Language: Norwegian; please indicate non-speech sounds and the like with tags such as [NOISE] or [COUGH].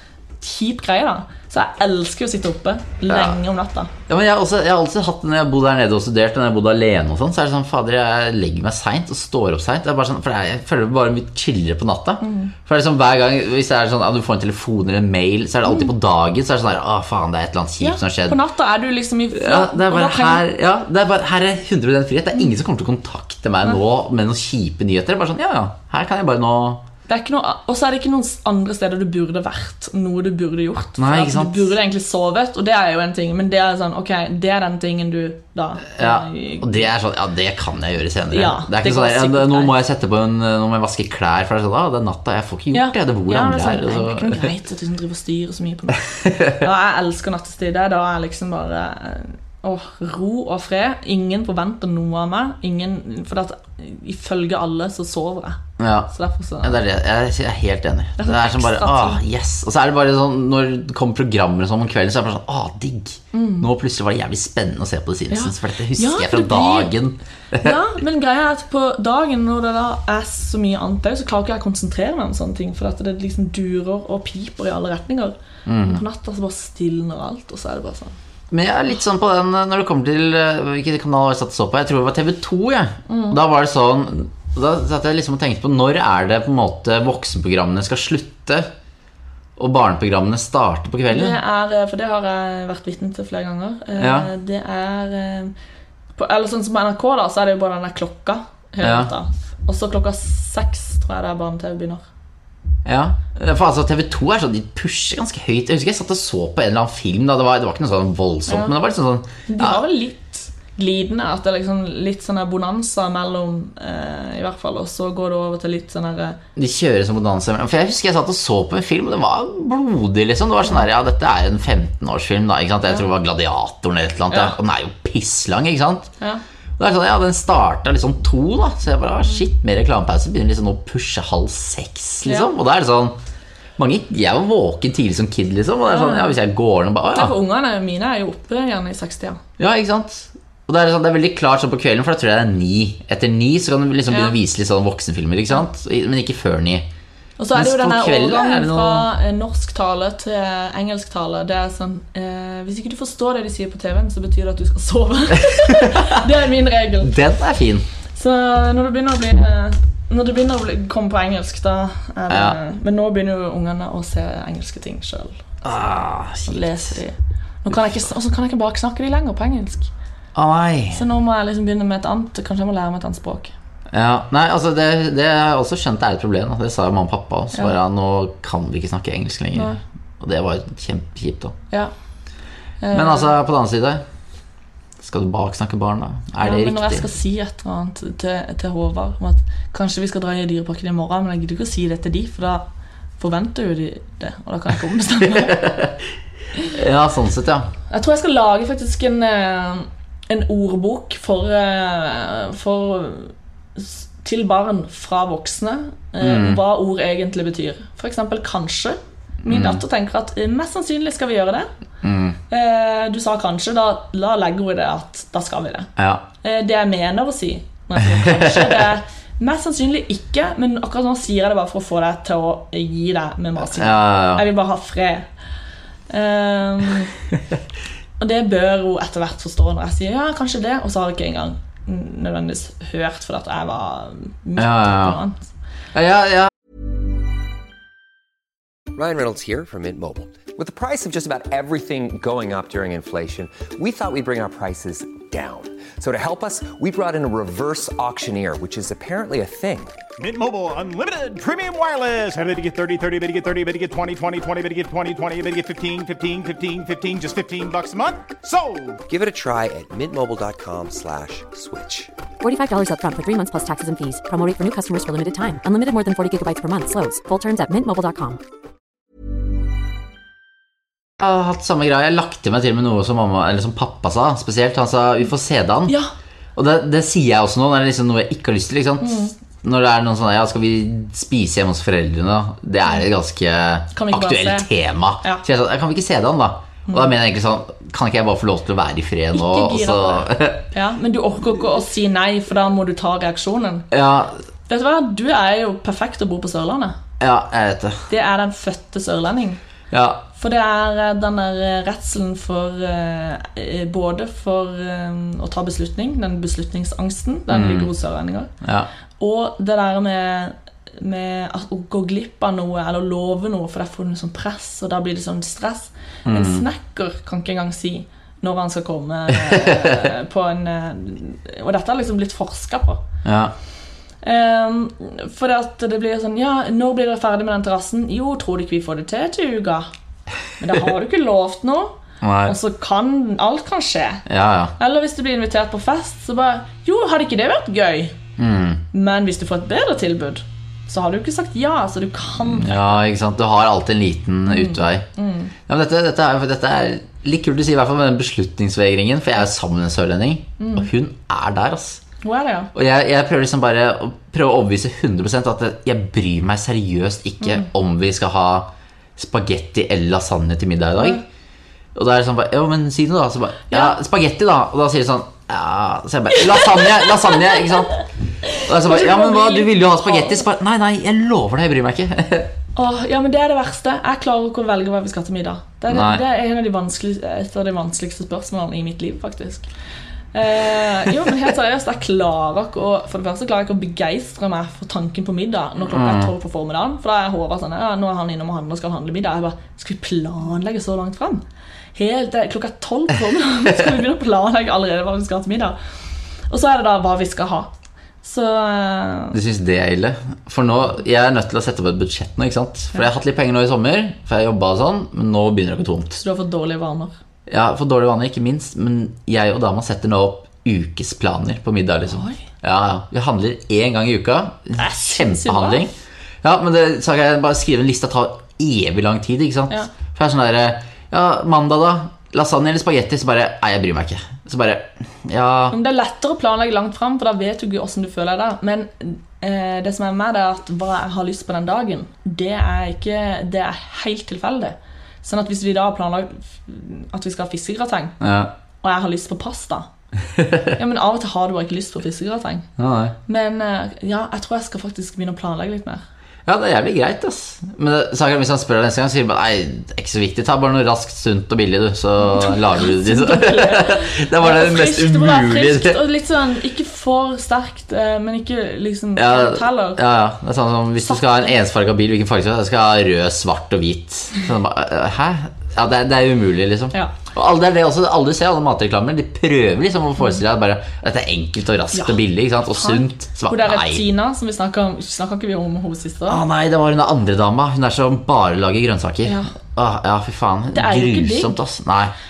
kjip greie, da. Så jeg elsker å sitte oppe lenge om natta. Ja, men jeg, også, jeg har alltid hatt det når jeg bodde der nede og studerte, når jeg bodde alene og sånn, så er det sånn, fader, jeg legger meg seint og står opp seint. Sånn, for jeg, jeg føler bare mye chillere på natta. For det er sånn hver gang Hvis det er sånn, ja, du får en telefon eller en mail, så er det alltid på dagen. Så er det sånn å faen, det er et eller annet kjipt Ja, som har skjedd. på natta er du liksom i Ja, det er bare her, ja, det er bare, her er 100 frihet. Det er ingen som kommer til å kontakte meg nå med noen kjipe nyheter. Det er bare sånn, ja, ja, her kan jeg bare nå Det er ikke og så er det ikke noen andre steder du burde vært. Noe du burde gjort. Nei, ikke sant? Du burde egentlig sovet, og det er jo en ting. Men det er sånn, ok, det er den tingen du da Ja, eh, og det er sånn, ja, det kan jeg gjøre senere. Ja, det er det sånn, går ja, nå må jeg sette på en, nå må jeg vaske klær, for det er sånn, ah, det er natta, jeg får ikke gjort det, det bor ja, andre det sånn, her. det er ikke noe greit at du driver og styrer så mye på meg. [LAUGHS] Ja, jeg elsker nattestid. Det er da jeg liksom bare Åh, ro og fred. Ingen forventer noe av meg. Ingen, for at ifølge alle så sover jeg. Ja. Så derfor så Ja, det er det. Jeg er helt enig. er Det er som bare, ah, yes Og så er det bare sånn Når det kommer programmer sånn om kvelden, så er det bare sånn Ah, digg. Nå plutselig var det jævlig spennende å se på The Simpsons, Ja. for dette husker Ja, jeg fra dagen. [LAUGHS] Ja, men greia er at på dagen når det da er så mye annet òg, så klarer ikke jeg å konsentrere meg om sånne ting. For at det liksom durer og piper i alle retninger. Mm. På natta så bare stilner alt, og så er det bare sånn. Men jeg er litt sånn på den når det kommer til eh, Hvilken kanal jeg satt og så på? Jeg tror det var TV2. Ja. Mm. Da var det sånn Da satt jeg liksom og tenkte på når er det på en måte voksenprogrammene skal slutte, og barneprogrammene starter på kvelden? Det er, eh, for det har jeg vært vitne til flere ganger. Eh, Ja. Det er på, Eller sånn som på NRK, da, så er det jo bare den der klokka Ja. Og så klokka seks tror jeg det er barne-TV begynner. Ja, for altså TV2 er sånn, de pusher ganske høyt. Jeg husker jeg satt og så på en eller annen film. Det, var, det var ikke noe sånn voldsomt, Ja. men det var liksom sånn De har vel litt glidende, at det er liksom litt sånn her bonanza mellom eh, I hvert fall, og så går det over til litt sånn herre De kjører som bonanza. For jeg husker jeg satt og så på en film, og det var blodig, liksom. Det var sånn der, ja, dette er en 15-årsfilm, da. Ikke sant? Jeg tror det var Gladiatoren eller et eller annet. Ja. ja. Og den er jo pisslang, ikke sant? Ja. Det er sånn, ja, Den starta liksom to, da. Så jeg bare ah, shit, med reklamepause begynner liksom å pushe halv seks, liksom. Ja. Og da er det sånn mange, Jeg var våken tidlig som kid, liksom. Og det er sånn, ja, hvis jeg går ned bare Ja, ah, for ungene mine er jo oppe gjerne i 60-tida. ja. ja, ikke sant? Og det er, sånn, det er veldig klart sånn på kvelden, for da tror jeg det er ni. Etter ni så kan du liksom begynne å vise litt sånn voksenfilmer, ikke sant? Men ikke før ni. Og så er det jo denne er overgangen fra eh, norsk tale til engelsk tale. Det er sånn eh, Hvis ikke du forstår det de sier på TV-en, så betyr det at du skal sove. [LAUGHS] det er min regel. Den er fin. Så når du begynner å bli eh, Når det begynner å bli, komme på engelsk, da det Ja. Men nå begynner jo ungene å se engelske ting sjøl. Ah, leser Lese de. Nå kan jeg ikke, og så kan jeg ikke bare snakke de lenger på engelsk. Å. Så nå må jeg liksom begynne med et annet Kanskje jeg må lære meg et annet språk. Ja, nei, altså det, det har jeg også skjønt er et problem. Da. Det sa jo mamma og pappa Så. Bare, ja, nå kan vi ikke snakke engelsk lenger. Nei. Og det var kjempekjipt. Ja. Eh, Men altså, på den annen side Skal du baksnakke barn, da? Er ja, det men når jeg skal si et eller annet til, til Håvard om at kanskje vi skal dra i Dyreparken i morgen, men jeg gidder ikke å si det til de, for da forventer jo de det, og da kan jeg ikke ombestemme. [LAUGHS] Ja, sånn sett, ja. Jeg tror jeg skal lage faktisk en, eh, en ordbok for, eh, for til barn fra voksne. eh, Mm. Hva ord egentlig betyr. Eksempel kanskje. Min datter tenker at eh, mest sannsynlig skal vi gjøre det. Mm. Eh, Du sa kanskje, da, da legger hun i det at da skal vi det. ja. Eh, Det jeg mener å si når jeg sier kanskje, det er mest sannsynlig ikke, men akkurat nå sier jeg det bare for å få deg til å gi deg med masing. Ja, ja, ja. Jeg vil bare ha fred. Ehm, [LAUGHS] og det bør hun etter hvert forstå når jeg sier ja, kanskje det, og så har hun ikke engang nødvendigvis hørt fordi at jeg var midt Ja, ja, ja. annet. ja, ja. Ryan Reynolds here from Mint Mobile. With the price of just about everything going up during inflation, we thought we'd bring our prices down. So to help us, we brought in a reverse auctioneer, which is apparently a thing. Mint Mobile unlimited premium wireless. Ready to get 30, 30, bit to get 30, bit to get 20, 20, 20, bit to get 20, 20, bit to get 15, 15, 15, 15 just 15 bucks a month. So, Give it a try at mintmobile.com slash switch. $45 upfront for three months plus taxes and fees. Promo rate for new customers for limited time. Unlimited more than 40 gigabytes per month. Slows. Full terms at mintmobile.com. Jeg har hatt samme greia. Jeg lagte meg til med noe som, mamma, eller som pappa sa, spesielt. Han sa 'vi får se det an'. Ja. Og det, det sier jeg også nå, det er liksom noe jeg ikke har lyst til. Mm. Når det er noen sånne, ja, 'skal vi spise hjemme hos foreldrene', det er et ganske aktuelt tema. Ja. Mm. Så jeg sa kan vi ikke se det an, da? Og da mener jeg egentlig sånn Kan ikke jeg bare få lov til å være i fred nå? Ikke Og gira Ja, Men du orker ikke å si nei, for da må du ta reaksjonen. [LAUGHS] ja, Vet Du hva? Du er jo perfekt å bo på Sørlandet. ja, jeg vet det. Det er den fødte sørlending. Ja, For det er eh, den der eh, redselen for eh, Både for å ta beslutning, den beslutningsangsten, den ligger hos sørlendinger. ja. Og det der med, med å gå glipp av noe eller love noe, for der får du sånn press, og da blir det sånn stress. En snekker kan ikke engang si når han skal komme [LAUGHS] på en Og dette har liksom blitt forska på. ja. Um, for at det blir sånn Ja, når blir dere ferdig med den terrassen? Jo, tror du ikke vi får det til til uka? Men da har du ikke lovt noe. Nei. Og så kan alt kan skje. Ja, ja. Eller hvis du blir invitert på fest, så bare Jo, hadde ikke det vært gøy? Men hvis du får et bedre tilbud, så har du ikke sagt ja. Så du kan Ja, ikke sant. Du har alltid en liten utvei. Ja, men dette, dette, er, dette er litt kult du si, i hvert fall med den beslutningsvegringen. For jeg er jo sammen med en sørlending, og hun er der, ass. Hvor er det, ja? Og jeg, jeg prøver liksom bare å prøve å overbevise 100 at jeg bryr meg seriøst ikke om vi skal ha spagetti eller lasagne til middag i dag. Og da er det sånn Ja, men si noe, da. Så bare, ja, spagetti, da. Og da sier de sånn Ja, så jeg bare Lasagne! Lasagne! Ikke sant? Og da er det sånn bare, ja, men hva, du ville jo ha spagetti. Så bare Nei, nei, jeg lover deg, jeg bryr meg ikke. [LAUGHS] Åh, ja, men Det er det verste. Jeg klarer ikke å velge hva vi skal til middag. Det er, det, det er en av de vanskeligste, et av de vanskeligste spørsmålene i mitt liv, faktisk. Eh, jo, men helt seriøst, jeg klarer ikke å For det første klarer jeg ikke å begeistre meg for tanken på middag når klokka er tolv på formiddagen. For da er Håvard sånn Ja, nå er han innom og handler skal handle middag. Jeg bare Skal vi planlegge så langt? Helt, er klokka er tolv på formiddagen. Skal vi begynne å planlegge allerede hva vi skal ha til middag? Og så er det da hva vi skal ha. Så eh, Du syns det er ille? For nå, Jeg er nødt til å sette opp et budsjett nå. ikke sant? For jeg har hatt litt penger nå i sommer, for jeg jobba og sånn, men nå begynner det å gå tomt. så du har fått dårlige vaner. Ja, For dårlig vane, ikke minst. Men jeg og dama setter nå opp ukesplaner på middag. liksom Oi. Ja, ja. Vi handler én gang i uka. Kjempehandling. Ja, men det, så kan jeg bare skrive en liste og ta evig lang tid. ikke sant? Ja. For det er sånn der, Ja, mandag, da? Lasagne eller spagetti? Så bare Nei, jeg bryr meg ikke. Så bare Ja. Men Det er lettere å planlegge langt fram, for da vet du åssen du føler deg. Men eh, det som er med det, er at hva jeg har lyst på den dagen, det er, ikke, det er helt tilfeldig. Sånn at hvis vi da har planlagt at vi skal ha fiskegrateng, ja. og jeg har lyst på pasta [LAUGHS] Ja, men Av og til har du bare ikke lyst på fiskegrateng. Ja. Men eh, ja, jeg tror jeg skal faktisk begynne å planlegge litt mer. Ja, det er jævlig greit, ass. Men Saken, hvis han spør deg neste gang, sier han bare Nei, det er ikke så viktig. Ta bare noe raskt, sunt og billig, du, så [LAUGHS] lager du det. [LAUGHS] det bare det mest være friskt, umulige. og litt sånn, Ikke for sterkt, eh, men ikke liksom Ja, helt heller. ja, ja. Det er sånn som Hvis du skal ha en ensfarga bil, hvilken farge skal du ha? Jeg skal ha rød, svart og hvit. Sånn, bare, hæ? Ja, det er, det er umulig, liksom. Ja. Og alle, det er det også, alle ser, alle matreklamer, de prøver liksom å forestille deg at dette er enkelt og raskt Ja. og billig ikke sant? og sunt. Hvor det er. Tina, som vi snakka om Snakka ikke vi om hun siste? Ah, nei, det var hun andre dama. Hun er som bare lager grønnsaker. Ja. Ah, ja, fy faen. Det er. Grusomt, ass. Nei.